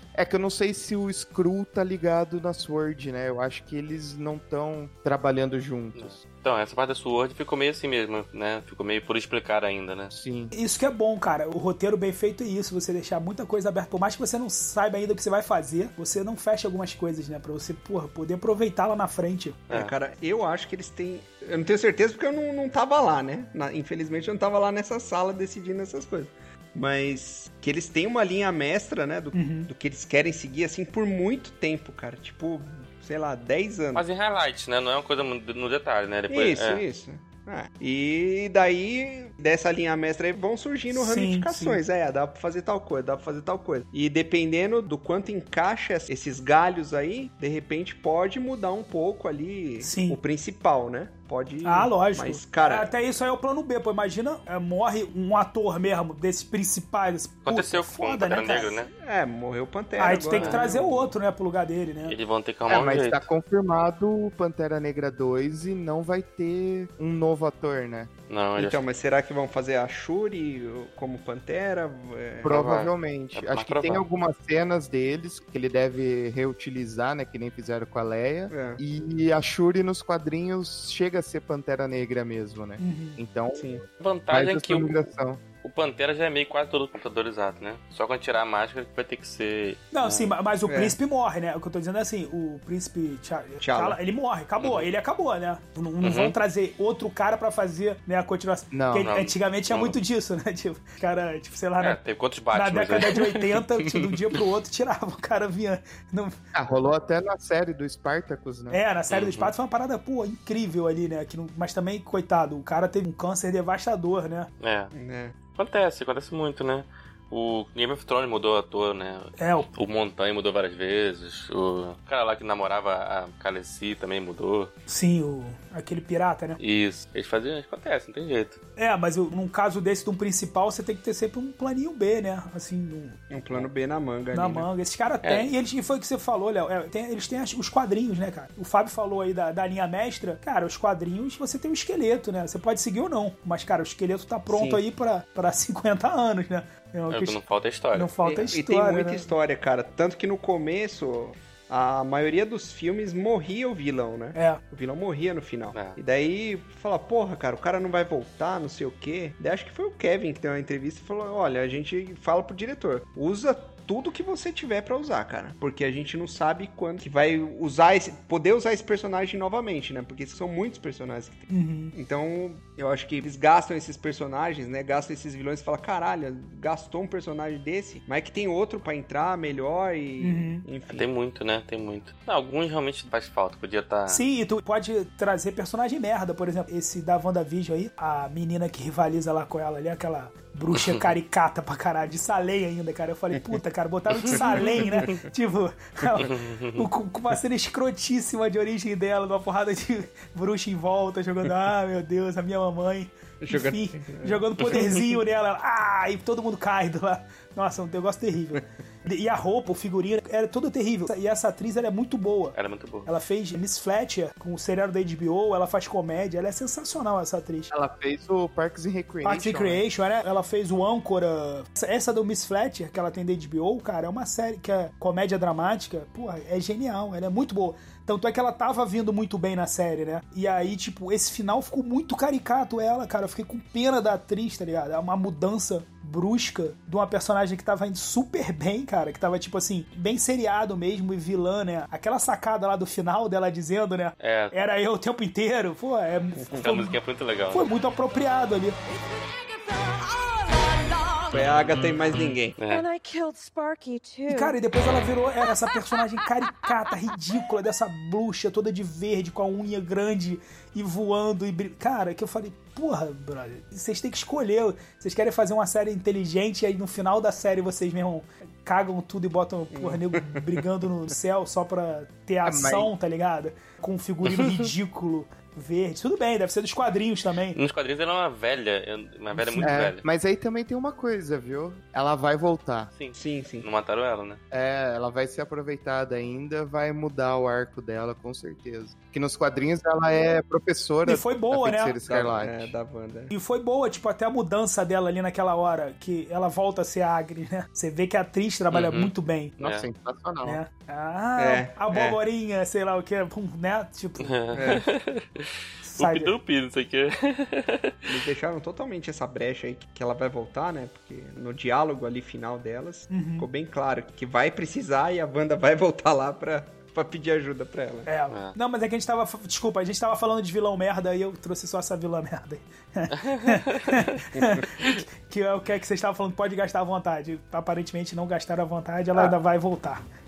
É que eu não sei se o Screw tá ligado na Sword, né? Eu acho que eles não estão trabalhando juntos. Então, essa parte da Sword ficou meio assim mesmo, né? Ficou meio por explicar ainda, né? Sim. Isso que é bom, cara. O roteiro bem feito é isso, você deixar muita coisa aberta. Por mais que você não saiba ainda o que você vai fazer, você não fecha algumas coisas, né? Pra você, porra, poder aproveitar lá na frente. É, cara, eu acho que eles têm. Eu não tenho certeza porque eu não, não tava lá, né? Na- Infelizmente eu não tava lá nessa sala decidindo essas coisas. Mas que eles têm uma linha mestra, né? Do, Uhum. do que eles querem seguir, assim, por muito tempo, cara. Tipo, sei lá, 10 anos. Mas em highlights, né? Não é uma coisa muito no detalhe, né? Depois, isso, é. isso. É. E daí, dessa linha mestra aí, vão surgindo Sim, ramificações. É, dá pra fazer tal coisa, dá pra fazer tal coisa. E dependendo do quanto encaixa esses galhos aí, de repente pode mudar um pouco ali Sim. o principal, né? Pode. Ah, lógico. Mas, cara. Até isso aí é o plano B, pô. Imagina, é, morre um ator mesmo, desses principais. Puta, Aconteceu com o foda, Pantera né, cara? Negra, né? É, morreu o Pantera. Aí tu tem agora, que né? trazer o outro, né, pro lugar dele, né? Eles vão ter que É, arrumar um mas jeito. tá confirmado o Pantera Negra 2 e não vai ter um novo ator, né? Não, ele Então, mas será que vão fazer a Shuri como Pantera? É, Provavelmente. É mais Acho que tem provável. algumas cenas deles que ele deve reutilizar, né? Que nem fizeram com a Leia. é, E a Shuri nos quadrinhos chega a ser Pantera Negra mesmo, né? Uhum. Então, sim. a vantagem faz é essa que o, migração. o Pantera já é meio quase todo computadorizado, né? Só quando tirar a máscara que vai ter que ser. Não, Ah. sim, ma- mas o É. príncipe morre, né? O que eu tô dizendo é assim, o príncipe T'Challa, T'Challa. ele morre, acabou, ele acabou, né? Não, não Uhum. vão trazer outro cara pra fazer né, a continuação. Não, Porque não. antigamente tinha Não. muito disso, né? Tipo, os cara, tipo, sei lá, É, na- teve quantos né? na, Batman? década de 80, tipo, de um dia pro outro, tirava, o cara vinha. Não, Ah, rolou até na série do Spartacus, né? É, na série do Uhum. espaço foi uma parada, pô, incrível ali, né? Que não- mas também, coitado, o cara teve um câncer devastador, né? É. né? Acontece, acontece muito, né? O Game of Thrones mudou a ator, né? É, o O Montanha mudou várias vezes. O cara lá que namorava a Khaleesi também mudou. sim, o, aquele pirata, né? Isso. Eles faziam, acontece, não tem jeito. É, mas o- num caso desse de um principal, você tem que ter sempre um planinho B, né? Assim, um- Um plano B na manga. na ali, né? manga. Esses caras têm, e eles, e foi o que você falou, Léo, é, tem- eles têm as- os quadrinhos, né, cara? O Fábio falou aí da, da linha mestra. Cara, os quadrinhos, você tem o esqueleto, né? Você pode seguir ou não, mas, cara, o esqueleto tá pronto Sim. aí pra, pra 50 anos, né? É uma É, o que questão- não falta é história. não falta e, história, e tem muita né? história, cara. Tanto que no começo, a maioria dos filmes morria o vilão, né? É. O vilão morria no final. É. E daí fala, porra, cara, o cara não vai voltar, não sei o quê. Daí acho que foi o Kevin que deu uma entrevista e falou: olha, a gente fala pro diretor, usa tudo que você tiver pra usar, cara. Porque a gente não sabe quando que vai usar esse. poder usar esse personagem novamente, né? Porque são muitos personagens que tem. Uhum. Então, eu acho que eles gastam esses personagens, né? Gastam esses vilões e fala, caralho, gastou um personagem desse, mas é que tem outro pra entrar melhor e. Uhum. Enfim. Tem muito, né? Tem muito. Não, alguns realmente faz falta. Podia tá estar. Sim, e tu pode trazer personagem merda, por exemplo, esse da WandaVision aí, a menina que rivaliza lá com ela ali, aquela bruxa caricata pra caralho, de Salem ainda, cara. Eu falei, puta, cara, botaram de Salem, né? tipo, o- com com uma cena escrotíssima de origem dela, uma porrada de bruxa em volta, jogando, ah, meu Deus, a minha mamãe. Enfim, Jogando- jogando poderzinho nela, ela, ah, e todo mundo cai do lá. Nossa, um negócio terrível. E a roupa, o figurino, era tudo terrível. E essa atriz, ela é muito boa. Era muito boa. Ela fez Miss Fletcher com o seriado da HBO, ela faz comédia, ela é sensacional essa atriz. Ela fez o Parks and Recreation. né? Parks and Creation, ela, ela fez o âncora. Essa do Miss Fletcher, que ela tem da HBO, cara, é uma série que é comédia dramática. Porra, é genial, ela é muito boa. Tanto é que ela tava vindo muito bem na série, né? E aí, tipo, esse final ficou muito caricato ela, cara. Eu fiquei com pena da atriz, tá ligado? É uma mudança brusca de uma personagem que tava indo super bem, cara, que tava tipo assim, bem seriado mesmo e vilã, né? Aquela sacada lá do final dela dizendo, né? É. Era eu o tempo inteiro. Pô, é. Essa musiquinha é muito legal. Foi muito apropriado ali. Foi a Agatha e mais ninguém. É. né? And I killed Sparky too. E, cara, e depois ela virou essa personagem caricata, ridícula, dessa bruxa toda de verde, com a unha grande e voando e brilhando. Cara, que eu falei, porra, brother, vocês têm que escolher. Vocês querem fazer uma série inteligente e aí no final da série vocês mesmo cagam tudo e botam, porra, nego brigando no céu só pra ter mas- ação, tá ligado? Com um figurino ridículo. Verde, tudo bem, deve ser dos quadrinhos também. Nos quadrinhos ela é uma velha, eu- uma velha muito É, velha. mas aí também tem uma coisa, viu? Ela vai voltar. Sim. Sim, sim. Não mataram ela, né? É, ela vai ser aproveitada ainda, vai mudar o arco dela, com certeza. Que nos quadrinhos ela é professora E foi boa, da né? Feiticeira Escarlate. É, da Wanda. E foi boa, tipo, até a mudança dela ali naquela hora, que ela volta a ser agri, né? Você vê que a atriz trabalha Uhum. muito bem, Nossa, É. sensacional. né? Ah, É, aboborinha, sei lá o que, né? Tipo, É. é. sai... Upidupi, não sei o quê. Eles deixaram totalmente essa brecha aí que que ela vai voltar, né? Porque no diálogo ali final delas, Uhum. ficou bem claro que vai precisar e a Wanda vai voltar lá pra, pra pedir ajuda pra ela. É. Não, mas é que a gente tava. Desculpa, a gente tava falando de vilão merda e eu trouxe só essa vilã merda aí. que é o que é que vocês estavam falando, pode gastar à vontade. Aparentemente não gastaram à vontade, Ah. ela ainda vai voltar.